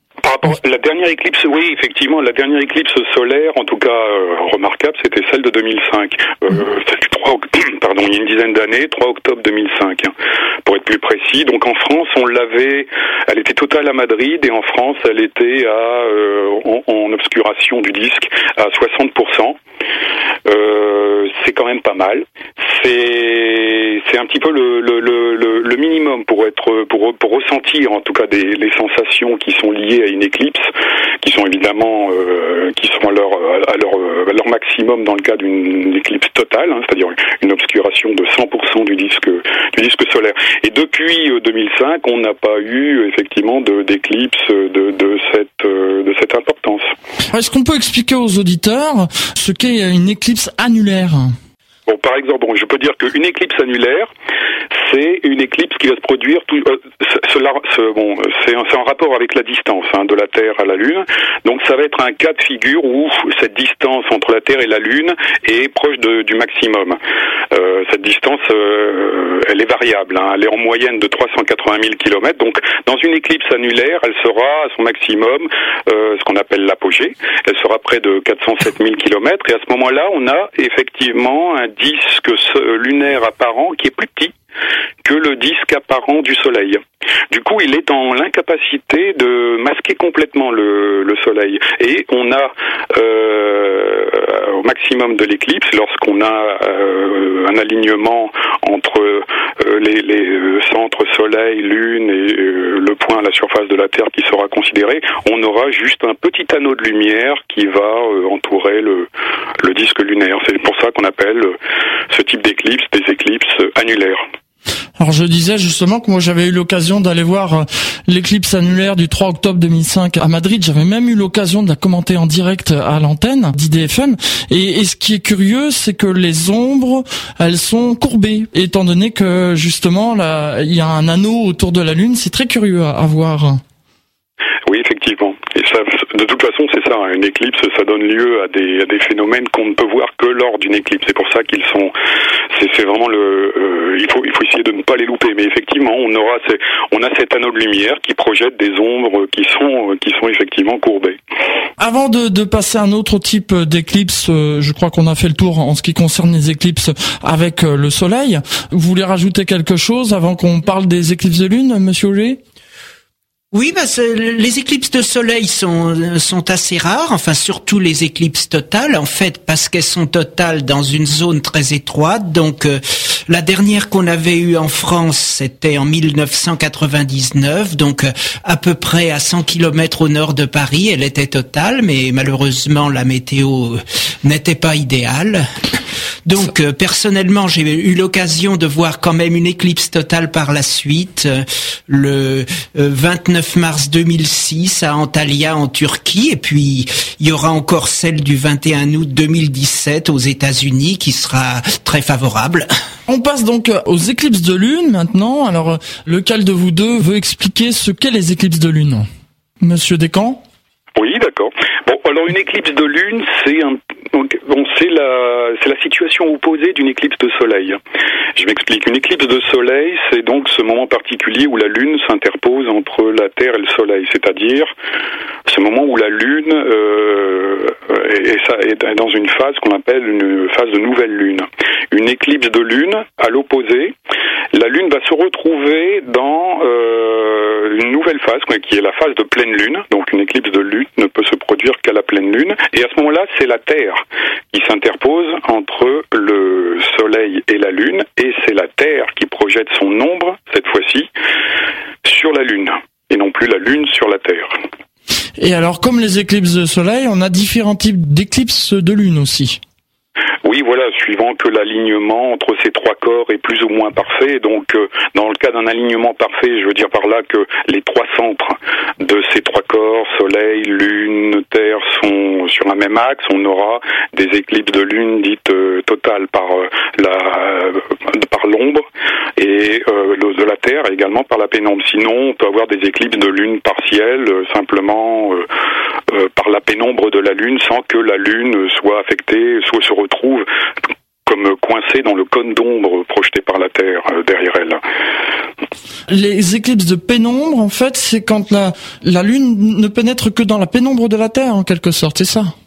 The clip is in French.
la dernière éclipse, oui, effectivement, la dernière éclipse solaire, en tout cas euh, remarquable, c'était celle de 2005. Euh, c'était 3, pardon, il y a une dizaine d'années, 3 octobre 2005, hein, pour être plus précis. Donc en France, on l'avait, elle était totale à Madrid, et en France, elle était à en, obscuration du disque à 60%. c'est quand même pas mal. C'est c'est un petit peu le, minimum pour être pour ressentir en tout cas des les sensations qui sont liées à une éclipse, qui sont évidemment euh, qui sont à leur à leur maximum dans le cas d'une éclipse totale, hein, c'est-à-dire une obscuration de 100% du disque du disque solaire. Et depuis 2005, euh, on n'a pas eu effectivement d'éclipse euh, de cette importance. Est-ce qu'on peut expliquer aux auditeurs ce qu'est une éclipse annulaire? Bon, par exemple, bon, je peux dire qu'une éclipse annulaire, c'est une éclipse qui va se produire. Tout, euh, ce, bon, c'est en rapport avec la distance hein, de la Terre à la Lune. Donc, ça va être un cas de figure où cette distance entre la Terre et la Lune est proche de, du maximum. Euh, cette distance, euh, elle est variable. Hein, elle est en moyenne de 380 000 km. Donc, dans une éclipse annulaire, elle sera à son maximum, euh, ce qu'on appelle l'apogée. Elle sera près de 407 000 km. Et à ce moment-là, on a effectivement un disque lunaire apparent qui est plus petit que le disque apparent du Soleil. Du coup, il est en l'incapacité de masquer complètement le, le, Soleil. Et on a euh, au maximum de l'éclipse, lorsqu'on a euh, un alignement entre euh, les, centres Soleil, Lune et le point à la surface de la Terre qui sera considéré, on aura juste un petit anneau de lumière qui va entourer le disque lunaire. C'est pour ça qu'on appelle ce type d'éclipse des éclipses annulaires. Alors je disais justement que moi j'avais eu l'occasion d'aller voir euh, l'éclipse annulaire du 3 octobre 2005 à Madrid. J'avais même eu l'occasion de la commenter en direct à l'antenne d'IDFM. Et, ce qui est curieux, c'est que les ombres, elles sont courbées, étant donné que justement là, il y a un anneau autour de la Lune. C'est très curieux à voir. Oui, effectivement. Et ça, de toute façon, c'est ça. Hein. Une éclipse, ça donne lieu à des, à des phénomènes qu'on ne peut voir que lors d'une éclipse. C'est pour ça qu'ils sont, c'est vraiment le. il faut il faut essayer de ne pas les louper. Mais effectivement, on aura on a cet anneau de lumière qui projette des ombres qui sont qui sont effectivement courbées. Avant de, de passer à un autre type d'éclipse, je crois qu'on a fait le tour en ce qui concerne les éclipses avec le Soleil. Vous voulez rajouter quelque chose avant qu'on parle des éclipses de lune, Monsieur Auger? Oui, bah, les éclipses de soleil sont, sont assez rares, enfin surtout les éclipses totales, en fait, parce qu'elles sont totales dans une zone très étroite. Donc euh, la dernière qu'on avait eue en France, c'était en 1999, donc euh, à peu près à 100 km au nord de Paris. Elle était totale, mais malheureusement la météo n'était pas idéale. Donc euh, personnellement, j'ai eu l'occasion de voir quand même une éclipse totale par la suite, euh, le 29 euh, mars 2006 à Antalya en Turquie, et puis il y aura encore celle du 21 août 2017 aux États-Unis qui sera très favorable. On passe donc aux éclipses de lune maintenant. Alors lequel de vous deux veut expliquer ce qu'est les éclipses de lune? Monsieur Descamps? Oui, d'accord. Bon, alors une éclipse de lune, c'est un bon, c'est la, c'est la situation opposée d'une éclipse de soleil. Je m'explique. Une éclipse de soleil, c'est donc ce moment particulier où la Lune s'interpose entre la Terre et le Soleil, c'est-à-dire ce moment où la Lune euh, est, est, dans une phase qu'on appelle une phase de nouvelle Lune. Une éclipse de Lune, à l'opposé, la Lune va se retrouver dans euh, une nouvelle phase, qui est la phase de pleine Lune. Donc une éclipse de Lune ne peut se produire qu'à la pleine Lune. Et à ce moment-là, c'est la Terre qui s'interpose entre le Soleil et la Lune, et c'est la Terre qui projette son ombre, cette fois-ci, sur la Lune, et non plus la Lune sur la Terre. Et alors, comme les éclipses de Soleil, on a différents types d'éclipses de Lune aussi. Oui, voilà, suivant que l'alignement entre ces trois corps est plus ou moins parfait. Donc, euh, dans le cas d'un alignement parfait, je veux dire par là que les trois centres de ces trois corps, Soleil, Lune, Terre, sont sur un même axe. On aura des éclipses de Lune dites euh, totales par euh, la par l'ombre et de la Terre également par la pénombre. Sinon, on peut avoir des éclipses de Lune partielles simplement par la pénombre de la Lune sans que la Lune soit affectée, soit se retrouve comme coincée dans le cône d'ombre projeté par la Terre euh, derrière elle. Les éclipses de pénombre, en fait, c'est quand la, la Lune ne pénètre que dans la pénombre de la Terre, en quelque sorte, c'est ça?